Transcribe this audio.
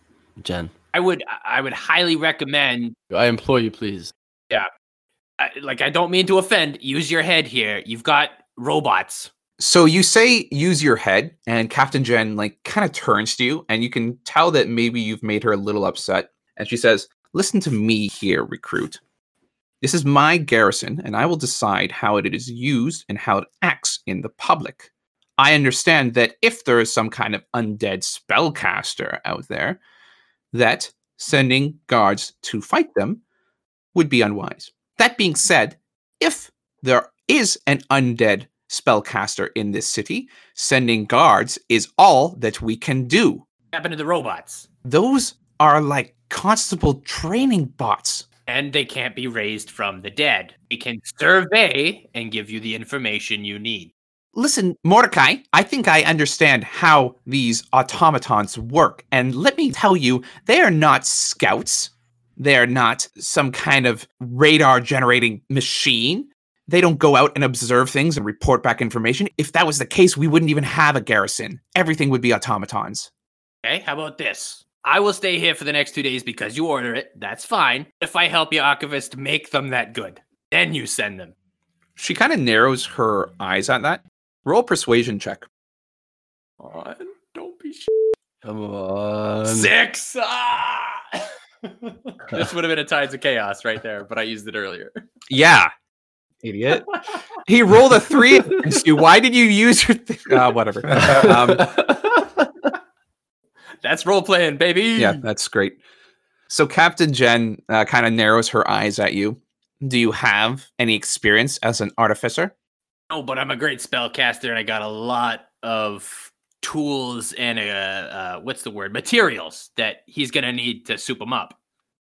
Jen. I would, I would highly recommend. I implore you, please. I, like, I don't mean to offend. Use your head here. You've got robots. So you say use your head, and Captain Jen like kind of turns to you, and you can tell that maybe you've made her a little upset. And she says, "Listen to me here, recruit. This is my garrison, and I will decide how it is used and how it acts in the public. I understand that if there is some kind of undead spellcaster out there, that sending guards to fight them would be unwise. That being said, if there is an undead spellcaster in this city, sending guards is all that we can do. What happened to the robots? Those are like constable training bots. And they can't be raised from the dead. They can survey and give you the information you need. Listen, Mordecai, I think I understand how these automatons work. And let me tell you, they are not scouts. They are not some kind of radar generating machine. They don't go out and observe things and report back information. If that was the case, we wouldn't even have a garrison. Everything would be automatons. Okay, how about this? I will stay here for the next two days because you order it. That's fine. If I help you, Archivist, make them that good. Then you send them. She kind of narrows her eyes at that. Roll persuasion check. On, don't be sh- Come on. Six! Ah! this would have been a Tides of Chaos right there, but I used it earlier. Yeah. Idiot. he rolled a three against you. Why did you use your th- uh, whatever? Um, That's role playing, baby. yeah, that's great. So Captain Jen uh, kind of narrows her eyes at you. Do you have any experience as an artificer? No, but I'm a great spellcaster and I got a lot of tools and uh, uh what's the word? Materials that he's gonna need to soup them up.